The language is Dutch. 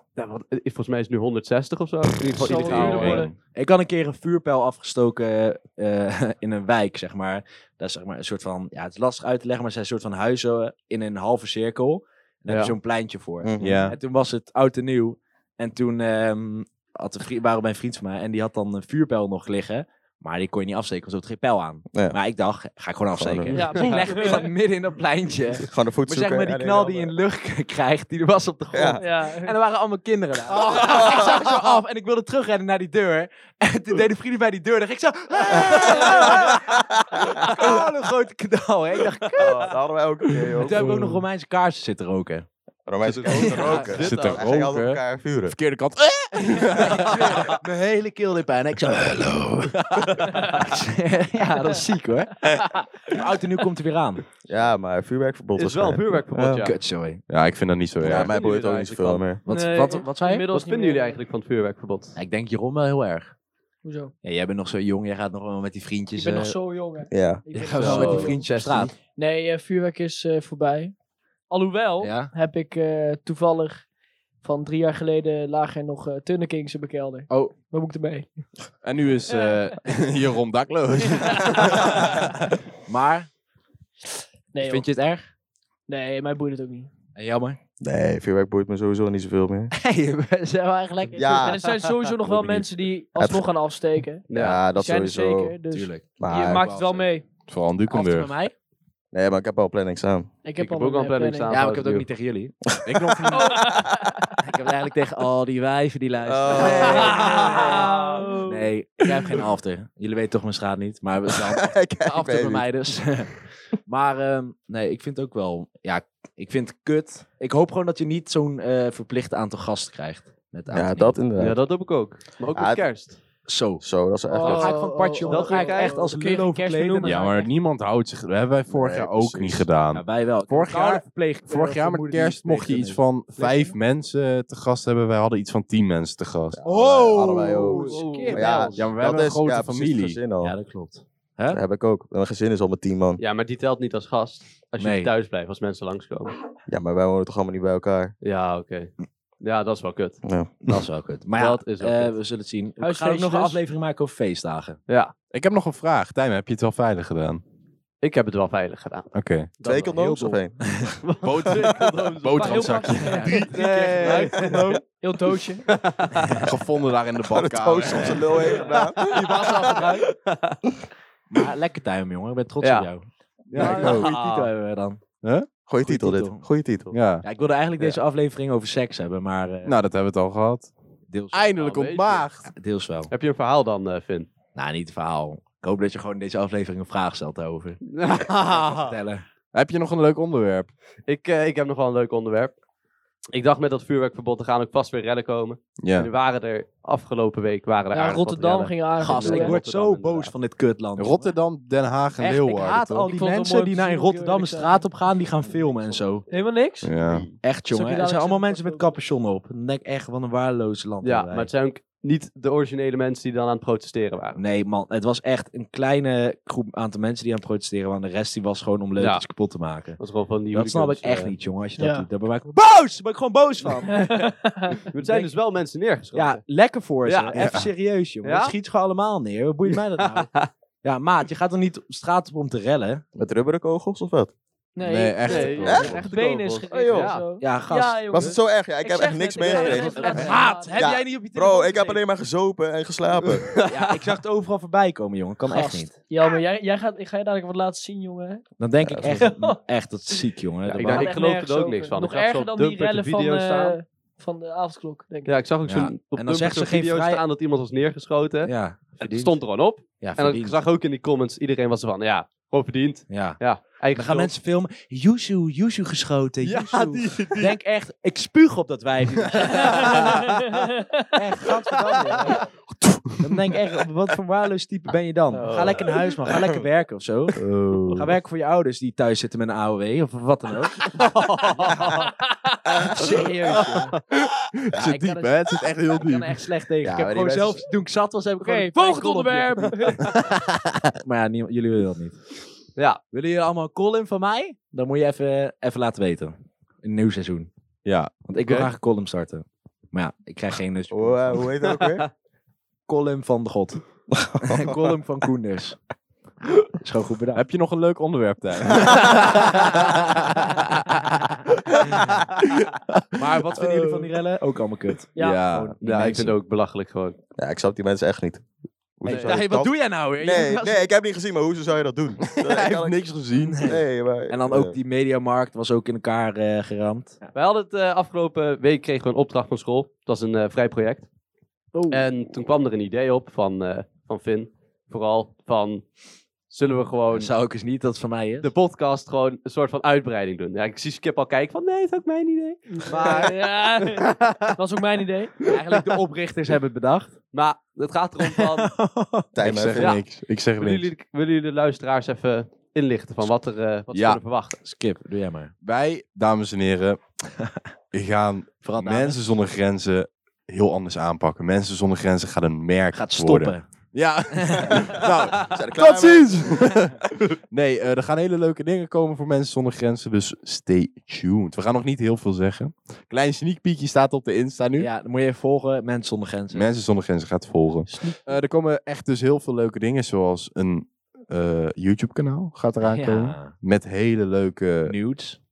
Ja, want, eh, volgens mij is het nu 160 of zo. In ieder geval Zal wel illegaal. duurder worden. Ik had een keer een vuurpijl afgestoken eh, in een wijk, zeg maar. Dat is zeg maar een soort van, ja, het is lastig uit te leggen, maar het zijn een soort van huizen in een halve cirkel. En daar heb Ja. je zo'n pleintje voor. Mhm, Ja. En toen was het oud en nieuw. En toen ehm had een vriend, waren bij een vriend van mij en die had dan een vuurpijl nog liggen. Maar die kon je niet afsteken, want er zat geen pijl aan. Ja. Maar ik dacht, ga ik gewoon afsteken. Gewoon Ja, Dus ik leg hem in- midden in dat pleintje. Gewoon een voet Maar zeg zoeken. maar, die en knal die je in de lucht krijgt, die er was op de grond. eh. Ja. Ja. En er waren allemaal kinderen daar. Oh. Ik zag zo af en ik wilde terugrennen naar die deur. En toen deden vrienden bij die deur. Dan ging ik zo... Oh, een grote knal. Hè. Ik dacht, kut. Oh, dat hadden wij ook een keer, En joh. toen heb ik ook nog Romeinse kaarsen zitten roken. Romein zit ook te roken. Zit Hij te ging altijd roken. op elkaar vuren. Verkeerde kant. Eh! Ik zweer, Mijn hele keel in pijn. En Ik zo, hello. ja, dat is ziek hoor. Maar oud en nieuw komt er weer aan. Ja, maar vuurwerkverbod is wel een waarschijnlijk. vuurwerkverbod, ja. Kut, sorry. Ja, ik vind dat niet zo Ja, erg. mij boeit het ook niet zoveel meer. Wat, Nee, wat, wat zei je? inmiddels Wat niet vinden jullie meer. eigenlijk van het vuurwerkbod? Ja, Ik denk Jeroen wel heel erg. Hoezo? Ja, jij bent nog zo jong. Jij gaat nog wel met die vriendjes... Ik ben nog eh, zo jong, hè. Ja. Ik jij ben gaat nog wel zo met die jong. vriendjes op straat. Nee, eh, vuurwerk is eh, voorbij. Alhoewel Ja? heb ik eh, toevallig van drie jaar geleden lagen er nog eh Turner Kings in mijn kelder. Oh. Wat moet ik ermee? En nu is eh Jeroen dakloos. Maar, Nee, joh. vind je het erg? nee, mij boeit het ook niet. En Jammer. Nee, vuurwerk boeit me sowieso niet zoveel meer. Hey, we zijn wel eigenlijk lekker. Ja. En er zijn sowieso nog wel mensen die alsnog gaan afsteken. Ja, dat zijn er sowieso. zeker. Dus Tuurlijk. je Maar, maakt het wel mee. Vooral Af en toe bij Dukenburg. mij? nee, maar ik heb al planning samen. Ik heb, heb al eh, ook al een planning staan. Ja, maar ik heb het ook niet tegen jullie. ik nog niet. Ik heb het eigenlijk tegen al die wijven die luisteren. Oh. Nee. Nee, ik heb geen after. Jullie weten toch mijn straat niet, maar we zijn Kijk, ik after weet bij niet. mij dus. maar ehm, nee, ik vind het ook wel... Ja, ik vind het kut. Ik hoop gewoon dat je niet zo'n eh, verplicht aantal gasten krijgt. Met oud en Ja, nieuw. dat inderdaad. Ja, dat heb ik ook. Maar ook Ah, met het- kerst. Zo. Zo, dat is echt... Dan ga ik van partje om. oh, Dan ga ik oh, echt als oh, kun je lul geen kerst verkleden. benoemen? Ja, maar niemand houdt zich... Dat hebben wij vorig Nee, jaar ook precies. niet gedaan. Ja, wij wel. Vorig jaar- verpleeg, vorig jaar met kerst mocht je iets van vijf mensen te gast hebben. Wij hadden iets van tien mensen te gast. Ja, allebei- allebei ook. Keer Maar ja, wel. Ja, maar we dat hebben een is- grote ja, precies, familie. gezin al. Ja, dat klopt. Dat heb ik ook. Mijn gezin is al met tien man. Ja, maar die telt niet als gast. Als je Nee. thuis blijft, als mensen langskomen. Ja, maar wij wonen toch allemaal niet bij elkaar. Ja, oké. Ja, dat is wel kut. Dat is wel kut. Maar ja, Dat is wel eh, kut. we zullen het zien. We gaan ook Huisfeestjes. nog een aflevering maken over feestdagen. Ik heb nog een vraag. Tijmen, heb je het wel veilig gedaan? Ik heb het wel veilig gedaan. Oké. Dat Twee wel. condooms of één? Boterhamzakje. Drie Heel doosje. Gevonden daar in de Had het toos badkamer. om zijn lul heen gedaan. Die was al gebruikt. maar lekker tuin, jongen. Ik ben trots Ja. op jou. Ja, ik ik ook. ook. Goeie titel hebben we dan. Goeie Goeie titel dit. titel. Goeie titel. Ja. Ja, ik wilde eigenlijk deze aflevering over seks hebben, maar eh, Nou, dat hebben we het al gehad. deels, Eindelijk Een beetje. ontmaagd. deels wel. Heb je een verhaal dan, eh, Finn? Nou, niet het verhaal. Ik hoop dat je gewoon in deze aflevering een vraag stelt over. Ah. Vertellen. Heb je nog een leuk onderwerp? ik, eh, ik heb nog wel een leuk onderwerp. Ik dacht met dat vuurwerkverbod, er gaan ook vast weer rellen komen. Ja. Nu waren er afgelopen week waren er Ja, aardig wat Rotterdam rellen. ging aardig Gast, naartoe, ik hè. word Rotterdam, zo boos inderdaad. van dit kutland. jongen. Rotterdam, Den Haag en Echt, ik Leeuwarden. haat al toch? die vond het mensen mooi die naar in om te zien, Rotterdam de eerlijk straat op gaan, die gaan filmen en zo. Helemaal niks? Ja. Echt, Zou ik jongen. je Er zijn dadelijk allemaal zeggen, mensen met dat ook- capuchon op. Dan denk ik echt, wat een waardeloos land. Ja, hebben maar wij. het zijn ook niet de originele mensen die dan aan het protesteren waren. Nee, man. Het was echt een kleine groep aantal mensen die aan het protesteren waren. De rest die was gewoon om leuk Ja. iets kapot te maken. Dat was gewoon van die dat snap ik hooligans, echt eh. niet, jongen. Als je dat ja. doet, daar ben ik boos! Daar ben ik gewoon boos van. Maar Er zijn dus wel mensen ja, neergeschoten. lekker voor ze. Ja. Even serieus, jongen. Ja? Het Schiet ze gewoon allemaal neer. Wat boeit mij dat nou? ja, maat, je gaat er niet op straat op om te rellen. Met rubberen kogels of wat? Nee, Nee, echt. Nee, Echt? echt? Echt benen is kogels. gericht. Oh, joh. en zo. Ja, gast. jongen. Was het zo erg? Ja, ik Ik heb zeg echt niks net, ik heb meegekregen. echt net- Ja. Maat, heb Ja. jij niet op je telefoon Bro, ik heb gekeken? alleen maar gezopen en geslapen. Ja, ik zag het overal voorbij komen, jongen. Kan echt Gast. niet. Jammer, jij, jij gaat, ik ga je dadelijk wat laten zien, jongen. Dan denk ik Ja, echt, echt, dat is ziek, jongen. Ja, Dat ik maakt- Gaat denk- ik echt geloof er nergens ook over. niks van. Nog Ik had erger zo'n dan die dumpert rellen van, video eh, staan. van de avondklok, denk ik. Ja, ik zag ook Ja. zo'n En op dan Tumblr zegt ze zo'n geen video vrij- staan dat iemand was neergeschoten. Ja, het verdiend. stond er gewoon op. Ja, En ik verdiend. zag ook in die comments, iedereen was van, ja, gewoon verdiend. Ja. Ja, eigen Dan gaan schuld. mensen filmen. Yuzu, Yuzu geschoten. Ja, Yuzu. die, die. Denk echt, ik spuug op dat wijf. echt, gadverdamme. ja. Dan denk ik echt, wat voor waarloos type ben je dan? Oh. Ga lekker naar huis, man. Ga lekker werken of zo. Oh. Ga werken voor je ouders die thuis zitten met een AOW of wat dan ook. Serieus. joh. het ik zit kan diep, het- hè? Het zit echt heel Ik kan diep. er echt slecht tegen. Ja, ik heb maar die gewoon mensen- zelf, toen ik zat was, heb ik Oké, gewoon een volgend column onderwerp. opgezet. Maar ja, nie- jullie willen dat niet. Ja. Willen jullie allemaal een column van mij? Dan moet je even, even laten weten. Een nieuw seizoen. Ja. Want ik wil Oké. graag een column starten. Maar ja, ik krijg geen... Dus Hoe, eh, hoe heet dat ook weer? column van de god. column van Koenders. Is gewoon goed bedacht. Heb je nog een leuk onderwerp, Tijn? Maar wat vinden jullie van die rellen? Ook allemaal kut. Ja. ja. Ja, ik vind het ook belachelijk gewoon. Ja, ik snap die mensen echt niet. Hoezo zou je Hey, dat- wat doe jij nou weer? Nee, nee, ik heb niet gezien, maar hoezo zou je dat doen? Hij heeft niks gezien. Nee, maar... En dan eh, ook die mediamarkt was ook in elkaar eh, geramd. Wij hadden het eh, afgelopen week kregen we een opdracht van school. Het was een eh, vrij project. Oh. En toen kwam er een idee op van, eh van Finn. Vooral van, zullen we gewoon Zou ik eens niet dat het van mij is? de podcast gewoon een soort van uitbreiding doen? Ja, ik zie Skip al kijken van, nee, dat is ook mijn idee. Maar ja, dat was ook mijn idee. Eigenlijk de oprichters hebben het bedacht. Maar het gaat erom van, Tijn, Ik maar zeg even- Ja. niks. Ik zeg willen niks. jullie, willen jullie de luisteraars even inlichten van wat, er, eh, wat ze Ja. kunnen verwachten? Skip, doe jij maar. Wij, dames en heren, gaan Vooral mensen Mensen zonder grenzen heel anders aanpakken. Mensen zonder grenzen gaat een merk gaat worden. stoppen. Ja. nou, Zijn er klaar dat mee? ziens! nee, eh, er gaan hele leuke dingen komen voor Mensen Zonder Grenzen, dus stay tuned. We gaan nog niet heel veel zeggen. Klein sneak peekje staat op de Insta nu. Ja, dan moet je even volgen. Mensen zonder grenzen. Mensen Zonder Grenzen gaat volgen. Eh, er komen echt dus heel veel leuke dingen, zoals een eh, YouTube-kanaal gaat eraan komen. ja. Met hele leuke... Nudes.